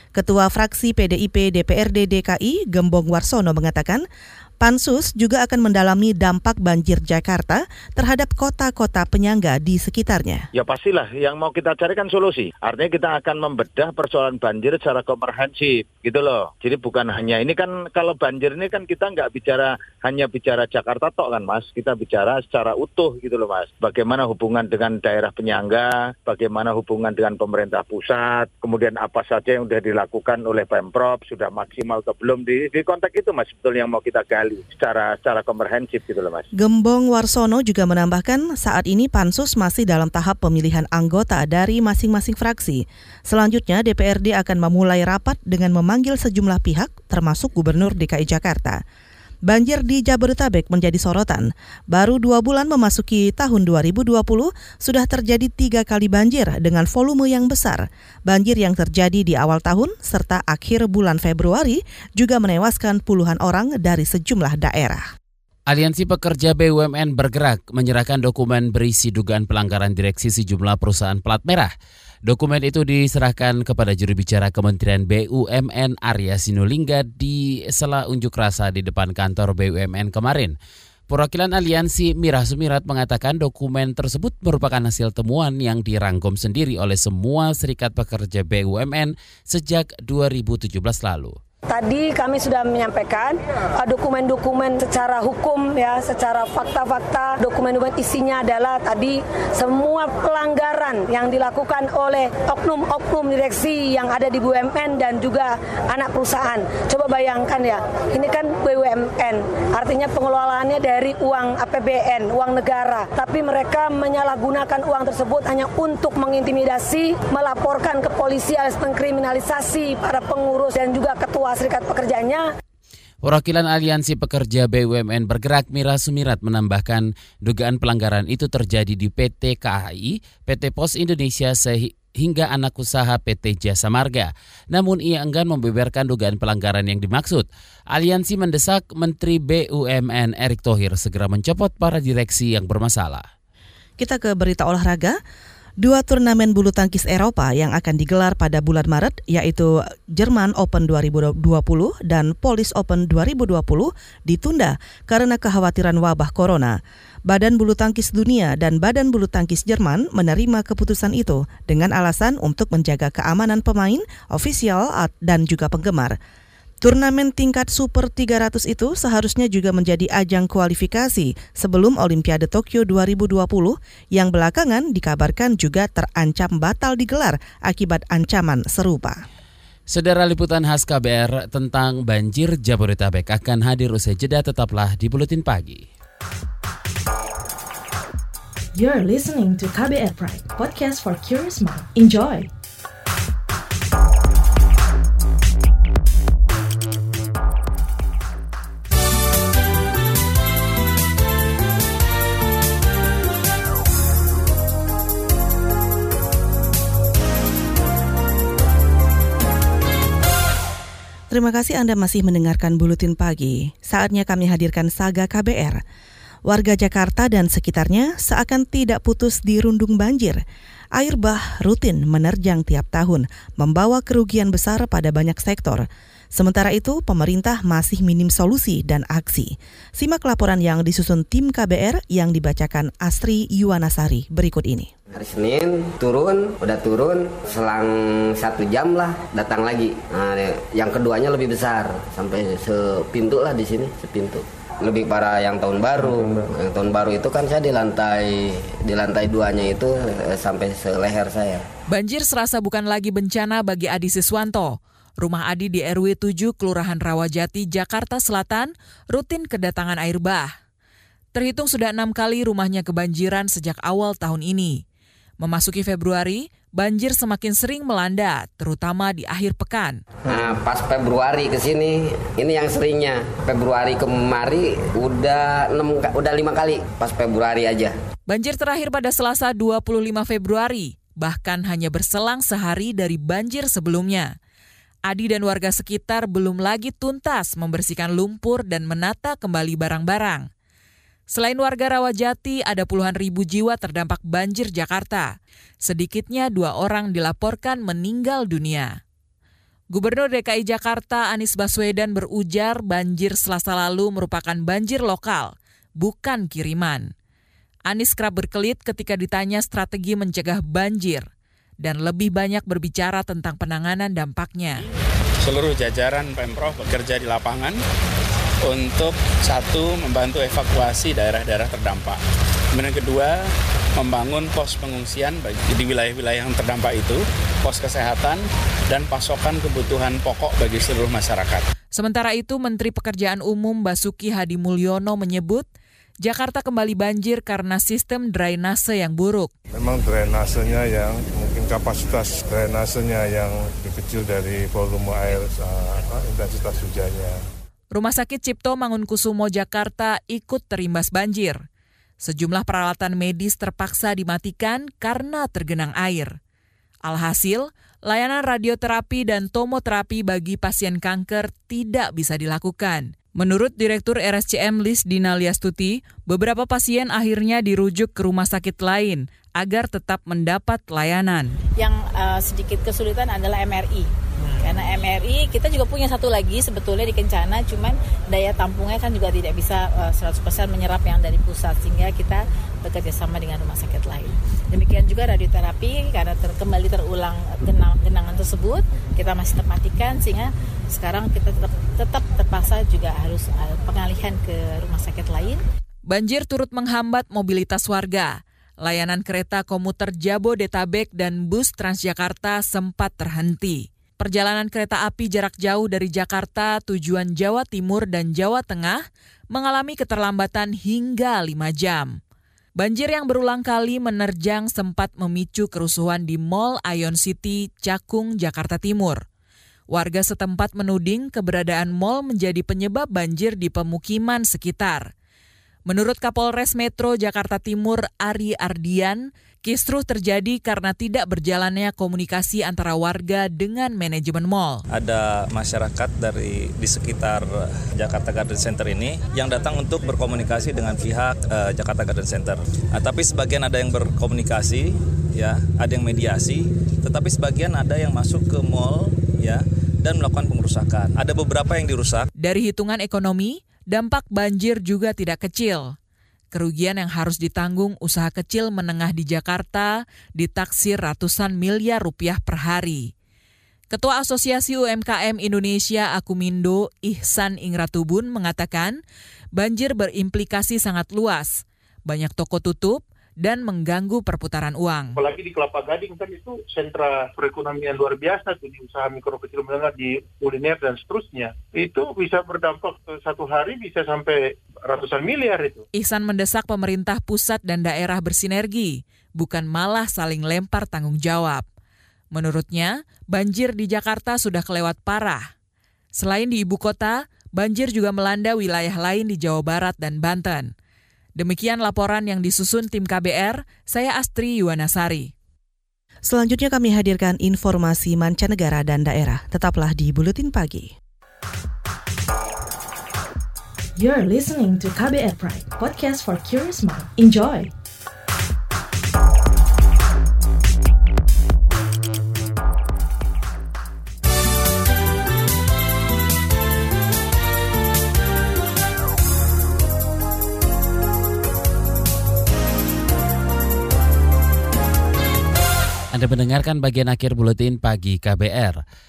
Ketua fraksi PDIP DPRD DKI Gembong Warsono mengatakan Pansus juga akan mendalami dampak banjir Jakarta terhadap kota-kota penyangga di sekitarnya. Ya pastilah, yang mau kita carikan solusi. Artinya kita akan membedah persoalan banjir secara komprehensif, gitu loh. Jadi bukan hanya ini kan kalau banjir ini kan kita nggak bicara hanya bicara Jakarta tok kan mas, kita bicara secara utuh gitu loh mas. Bagaimana hubungan dengan daerah penyangga, bagaimana hubungan dengan pemerintah pusat, kemudian apa saja yang sudah dilakukan oleh pemprov, sudah maksimal atau belum di, di konteks itu mas betul yang mau kita gali secara secara komprehensif gitu loh Mas. Gembong Warsono juga menambahkan saat ini Pansus masih dalam tahap pemilihan anggota dari masing-masing fraksi. Selanjutnya DPRD akan memulai rapat dengan memanggil sejumlah pihak termasuk Gubernur DKI Jakarta. Banjir di Jabodetabek menjadi sorotan. Baru dua bulan memasuki tahun 2020, sudah terjadi tiga kali banjir dengan volume yang besar. Banjir yang terjadi di awal tahun serta akhir bulan Februari juga menewaskan puluhan orang dari sejumlah daerah. Aliansi Pekerja BUMN bergerak menyerahkan dokumen berisi dugaan pelanggaran direksi sejumlah perusahaan plat merah. Dokumen itu diserahkan kepada juru bicara Kementerian BUMN Arya Sinulinga di sela unjuk rasa di depan kantor BUMN kemarin. Perwakilan aliansi Mirah Sumirat mengatakan dokumen tersebut merupakan hasil temuan yang dirangkum sendiri oleh semua serikat pekerja BUMN sejak 2017 lalu. Tadi kami sudah menyampaikan uh, dokumen-dokumen secara hukum ya, secara fakta-fakta, dokumen-dokumen isinya adalah tadi semua pelanggaran yang dilakukan oleh oknum-oknum direksi yang ada di BUMN dan juga anak perusahaan. Coba bayangkan ya, ini kan BUMN, artinya pengelolaannya dari uang APBN, uang negara, tapi mereka menyalahgunakan uang tersebut hanya untuk mengintimidasi, melaporkan ke polisi alias mengkriminalisasi para pengurus dan juga ketua ketua serikat pekerjanya. Perwakilan Aliansi Pekerja BUMN Bergerak Mira Sumirat menambahkan dugaan pelanggaran itu terjadi di PT KAI, PT Pos Indonesia hingga anak usaha PT Jasa Marga. Namun ia enggan membeberkan dugaan pelanggaran yang dimaksud. Aliansi mendesak Menteri BUMN Erick Thohir segera mencopot para direksi yang bermasalah. Kita ke berita olahraga. Dua turnamen bulu tangkis Eropa yang akan digelar pada bulan Maret yaitu Jerman Open 2020 dan Polish Open 2020 ditunda karena kekhawatiran wabah corona. Badan Bulu Tangkis Dunia dan Badan Bulu Tangkis Jerman menerima keputusan itu dengan alasan untuk menjaga keamanan pemain, ofisial, dan juga penggemar. Turnamen tingkat Super 300 itu seharusnya juga menjadi ajang kualifikasi sebelum Olimpiade Tokyo 2020 yang belakangan dikabarkan juga terancam batal digelar akibat ancaman serupa. Saudara liputan khas KBR tentang banjir Jabodetabek akan hadir usai jeda tetaplah di Buletin Pagi. You're listening to KBR Pride, podcast for curious mind. Enjoy! Terima kasih Anda masih mendengarkan Buletin Pagi. Saatnya kami hadirkan Saga KBR. Warga Jakarta dan sekitarnya seakan tidak putus dirundung banjir. Air bah rutin menerjang tiap tahun, membawa kerugian besar pada banyak sektor. Sementara itu, pemerintah masih minim solusi dan aksi. Simak laporan yang disusun tim KBR yang dibacakan Astri Yuwanasari berikut ini. Hari Senin turun, udah turun, selang satu jam lah datang lagi. Nah, yang keduanya lebih besar, sampai sepintu lah di sini, sepintu lebih parah yang tahun baru. Yang tahun baru itu kan saya di lantai di lantai duanya itu eh, sampai seleher saya. Banjir serasa bukan lagi bencana bagi Adi Siswanto. Rumah Adi di RW 7 Kelurahan Rawajati, Jakarta Selatan rutin kedatangan air bah. Terhitung sudah enam kali rumahnya kebanjiran sejak awal tahun ini. Memasuki Februari, banjir semakin sering melanda, terutama di akhir pekan. Nah, pas Februari ke sini, ini yang seringnya. Februari kemari udah 6 udah 5 kali pas Februari aja. Banjir terakhir pada Selasa 25 Februari, bahkan hanya berselang sehari dari banjir sebelumnya. Adi dan warga sekitar belum lagi tuntas membersihkan lumpur dan menata kembali barang-barang. Selain warga Rawajati, ada puluhan ribu jiwa terdampak banjir Jakarta. Sedikitnya dua orang dilaporkan meninggal dunia. Gubernur DKI Jakarta Anies Baswedan berujar banjir selasa lalu merupakan banjir lokal, bukan kiriman. Anies kerap berkelit ketika ditanya strategi mencegah banjir dan lebih banyak berbicara tentang penanganan dampaknya. Seluruh jajaran Pemprov bekerja di lapangan untuk satu membantu evakuasi daerah-daerah terdampak. Kemudian kedua, membangun pos pengungsian di wilayah-wilayah yang terdampak itu, pos kesehatan dan pasokan kebutuhan pokok bagi seluruh masyarakat. Sementara itu, Menteri Pekerjaan Umum Basuki Hadi Mulyono menyebut Jakarta kembali banjir karena sistem drainase yang buruk. Memang drainasenya yang mungkin kapasitas drainasenya yang lebih kecil dari volume air uh, intensitas hujannya. Rumah Sakit Cipto Mangunkusumo Jakarta ikut terimbas banjir. Sejumlah peralatan medis terpaksa dimatikan karena tergenang air. Alhasil, layanan radioterapi dan tomoterapi bagi pasien kanker tidak bisa dilakukan. Menurut Direktur RSCM Lis Dina Liastuti, beberapa pasien akhirnya dirujuk ke rumah sakit lain agar tetap mendapat layanan. Yang uh, sedikit kesulitan adalah MRI karena MRI kita juga punya satu lagi sebetulnya di Kencana, cuman daya tampungnya kan juga tidak bisa uh, eh, 100% menyerap yang dari pusat sehingga kita bekerja sama dengan rumah sakit lain. Demikian juga radioterapi karena ter kembali terulang genang genangan tersebut kita masih termatikan sehingga sekarang kita tetap tetap terpaksa juga harus uh, pengalihan ke rumah sakit lain. Banjir turut menghambat mobilitas warga. Layanan kereta komuter Jabodetabek dan bus Transjakarta sempat terhenti. Perjalanan kereta api jarak jauh dari Jakarta tujuan Jawa Timur dan Jawa Tengah mengalami keterlambatan hingga 5 jam. Banjir yang berulang kali menerjang sempat memicu kerusuhan di Mall Ion City, Cakung, Jakarta Timur. Warga setempat menuding keberadaan mall menjadi penyebab banjir di pemukiman sekitar. Menurut Kapolres Metro Jakarta Timur Ari Ardian, Kisruh terjadi karena tidak berjalannya komunikasi antara warga dengan manajemen mall. Ada masyarakat dari di sekitar Jakarta Garden Center ini yang datang untuk berkomunikasi dengan pihak uh, Jakarta Garden Center. Nah, tapi sebagian ada yang berkomunikasi, ya, ada yang mediasi, tetapi sebagian ada yang masuk ke mall, ya, dan melakukan pengerusakan. Ada beberapa yang dirusak. Dari hitungan ekonomi, dampak banjir juga tidak kecil. Kerugian yang harus ditanggung usaha kecil menengah di Jakarta ditaksir ratusan miliar rupiah per hari. Ketua Asosiasi UMKM Indonesia Akumindo Ihsan Ingratubun mengatakan banjir berimplikasi sangat luas. Banyak toko tutup, dan mengganggu perputaran uang. Apalagi di Kelapa Gading kan itu sentra perekonomian luar biasa tuh di usaha mikro kecil menengah di kuliner dan seterusnya. Itu bisa berdampak satu hari bisa sampai ratusan miliar itu. Ihsan mendesak pemerintah pusat dan daerah bersinergi, bukan malah saling lempar tanggung jawab. Menurutnya, banjir di Jakarta sudah kelewat parah. Selain di ibu kota, banjir juga melanda wilayah lain di Jawa Barat dan Banten. Demikian laporan yang disusun tim KBR, saya Astri Yuwanasari. Selanjutnya kami hadirkan informasi mancanegara dan daerah. Tetaplah di Buletin Pagi. You're listening to KBR Pride, podcast for curious mind. Enjoy! Anda mendengarkan bagian akhir buletin pagi KBR.